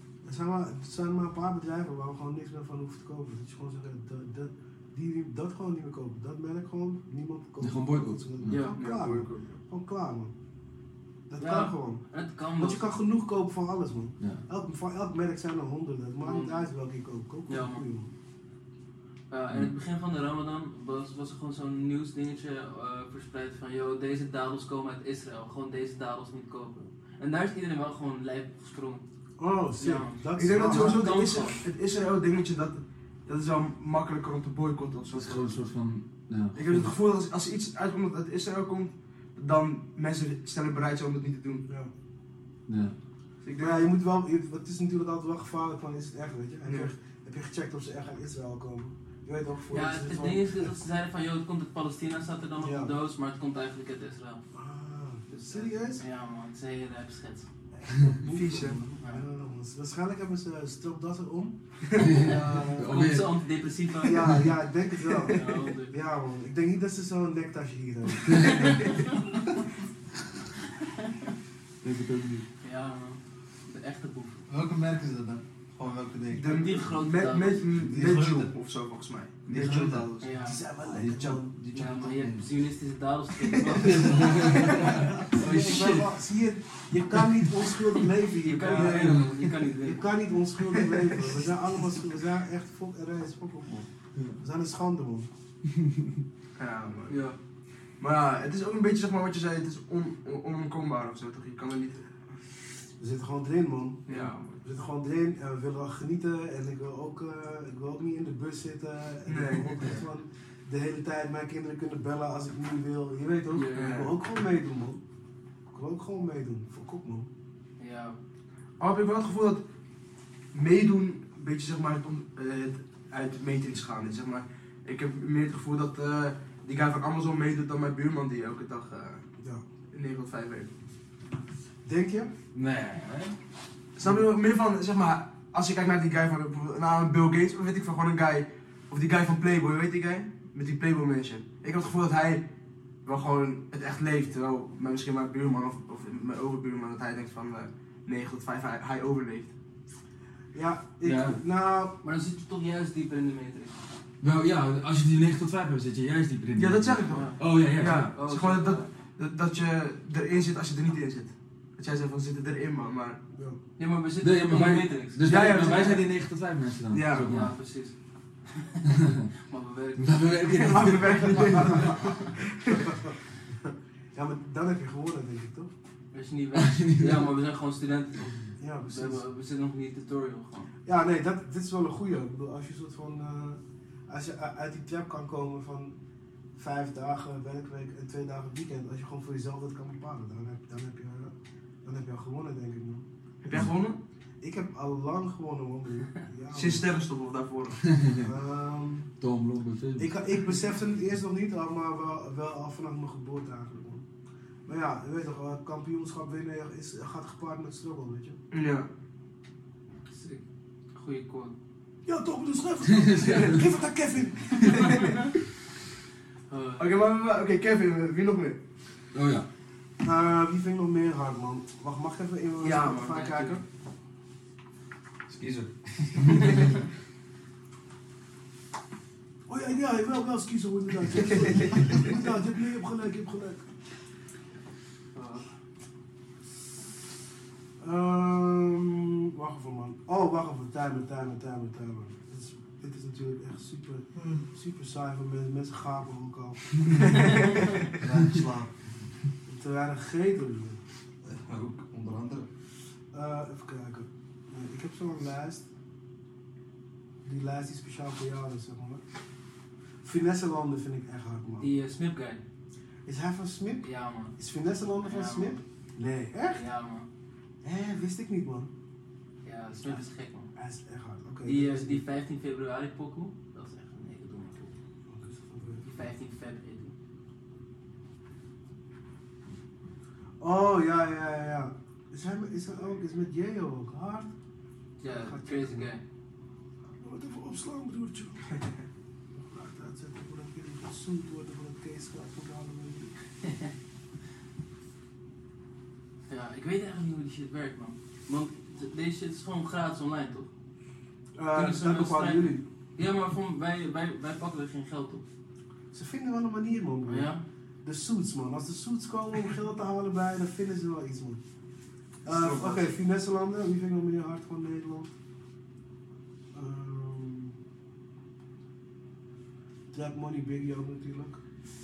er, zijn maar, er zijn maar een paar bedrijven waar we gewoon niks meer van hoeven te kopen. Dat je gewoon zegt, dat, dat, die, dat gewoon niet meer kopen. Dat merk gewoon, niemand koopt. Gewoon boycott. Ja. Ja, klaar. Gewoon klaar man. Dat Ja. kan gewoon. Het kan Want wel. je kan genoeg kopen van alles man. Ja. Elk, van elk merk zijn er honderden. Het maakt niet uit welke je koopt. Koop Ja, man. goeie man. Ja, in het begin van de Ramadan was, was er gewoon zo'n nieuwsdingetje eh verspreid van yo, deze dadels komen uit Israël, gewoon deze dadels niet kopen. En daar is iedereen wel gewoon lijp op gesprongen. Oh, sick. Ja. Dat Ik denk dat sowieso Israël, gewoon. het Israël dingetje, dat, dat is wel makkelijker om te boycotten of zo. Dat is gewoon een soort van. Ja, Ik heb het gevoel dat als, als er iets uitkomt dat uit Israël komt, dan mensen sneller bereid zijn om dat niet te doen. Ja. ja. Dus ik denk, ja, je moet wel, je- het is natuurlijk altijd wel gevaarlijk van, is het echt, weet je? Ja. je, heb je gecheckt of ze echt uit Israël komen? Je weet toch, voor Ja, het, het ding is dat ze zeiden van yo, het komt uit Palestina, staat er dan op Ja. de doos, maar het komt eigenlijk uit Israël. Ah, Dus, serieus? Ja man, het is een hele schets. Vies, hè? Waarschijnlijk hebben ze stropdassen om. Ja, Oh, komt nee. ze antidepressiva. Ja, ja, ik denk het wel. Ja, man, ik denk niet dat ze zo'n nektasje hier hebben. Ik denk het ook niet. Ja man, de echte boef. Welke merk is dat dan? Gewoon welke ding? De, Die grote met, met, met. Joe of zo volgens mij. Die Met grote. Joe dadels. Ja. Die zijn wel Die lekker, die Ja, maar je hebt. Zionistische dadels. Ik Zie je, je kan niet onschuldig leven hier. Je kan je- kan niet Je kan niet onschuldig leven. We zijn allemaal schuldig. We zijn echt fok en op, man. We zijn een schande, man. Ja, man. Ja. Maar ja, het is ook een beetje zeg maar wat je zei, het is on, on, zo toch? Je kan er niet... We zitten gewoon erin, man. Ja, man. We zitten gewoon erin en we willen genieten. En ik wil ook, eh, ik wil ook niet in de bus zitten. En Nee. ik wil ook echt van de hele tijd mijn kinderen kunnen bellen als ik niet wil. Je weet ook, Ja. ik wil ook gewoon meedoen, man. Ik wil ook gewoon meedoen. Fok op, man. Ja. Al heb ik wel het gevoel dat meedoen een beetje zeg maar het, om, eh, het uit de matrix gaan is. Zeg maar. Ik heb meer het gevoel dat eh, die guy van Amazon meedoet dan mijn buurman die elke dag eh Ja. 9 tot 5 werkt. Denk je? Nee. Snap je meer van, zeg maar, als je kijkt naar die guy van bijvoorbeeld, nou, Bill Gates, of weet ik van gewoon een guy, of die guy van Playboy, weet die guy? Met die Playboy mansion. Ik heb het gevoel dat hij wel gewoon het echt leeft, terwijl misschien mijn buurman of, of mijn overbuurman, dat hij denkt van eh 9 tot 5, hij, hij overleeft. Ja, ik, Ja. nou, Maar dan zit je toch juist dieper in de matrix. Wel ja, als je die 9 tot 5 hebt, zit je juist dieper in. Ja, die- dat zeg ik? Ja. Oh ja, ja. Ja, ja. Oh, het is zo. gewoon dat, dat, dat je erin zit als je er niet in zit. Dat jij zegt van, zitten erin man, maar... ja. Ja, maar we zitten Nee, in maar de matrix. Dus Ja, wij, ja, zijn- die 9 tot 5 mensen dan. Ja. Zo, Ja, precies. maar we werken. Maar we werken niet. Maar we werken niet ja, maar dan heb je gewonnen, denk ik, toch? Als je niet werkt. Ja, maar we zijn gewoon studenten. toch? Ja, We, precies. hebben, we zitten nog niet in tutorial gewoon. Ja, nee, dat, dit is wel een goeie. Ik bedoel, als je soort van, eh, als je uit die trap kan komen van vijf dagen werkweek en twee dagen weekend, als je gewoon voor jezelf dat kan bepalen, dan heb, dan heb, je, dan heb je al gewonnen, denk ik, man. Heb jij gewonnen? Ik heb al lang gewonnen, man. broer. Ja, man. Sinds sterrenstop of daarvoor? Ehm, Tom film. ik, ik besefte het eerst nog niet, al, maar wel, wel al vanaf mijn geboorte eigenlijk, man. Maar ja, je weet toch, kampioenschap winnen is, gaat gepaard met struggle, weet je. Ja. Sick. Goeie quote. Ja, toch, dus geef Geef het aan Kevin. Uh, Oké, maar, maar- oké, Kevin, wie nog meer? Oh ja. Wie vind ik nog meer hard, man? Wacht, mag ik even in mijn Ja, man, kijken? Kiezer. Oh ja, ja, wel, wel hoe inderdaad. Inderdaad, je hebt, nee, je hebt gelijk, je hebt gelijk. Ehm, wacht even, man. Oh, wacht even, timer, timer, timer, timer. Dit is, dit is natuurlijk echt super, super saai voor mensen. Mensen gapen ook al. Ja, slaap. Te weinig gegeten. dus. Maar ook, onder andere. Eh, even kijken. Nee, ik heb zo'n lijst. Die lijst die speciaal voor jou is, zeg maar. Finesse landen vind ik echt hard, man. die uh, Smip guy. Is hij van Smip? Ja man. Is Finesse landen van Ja, Smip? man. Nee, echt? Ja man. Hé, wist ik niet, man. Ja, Smip is gek man. Hij is echt hard. Oké. Die, uh, is- die 15 februari pokoe, dat is echt een hele domme pokoe. Van- Die 15 februari. Oh, ja, ja, ja, ja. Is hij, met- is hij ook, is met J ook hard? Ja, Gaat crazy guy. Wat even opslaan, broertje. Laat uitzetten voordat jullie gezoend worden voor het case gaat voor de Halloween. Ja, ik weet eigenlijk niet hoe die shit werkt man. Want deze shit is gewoon gratis online toch? Uh, dat wel bepalen strijden? jullie. Ja, maar van, wij, wij, wij pakken er geen geld op. Ze vinden wel een manier, man. Ja? De suits, man. Als de suits komen om geld te halen bij, dan vinden ze wel iets, man. Uh, Stroop, Oké, finesse landen. Wie vind ik nog meer hard van Nederland? Ehm Trap Money Biggie ook natuurlijk.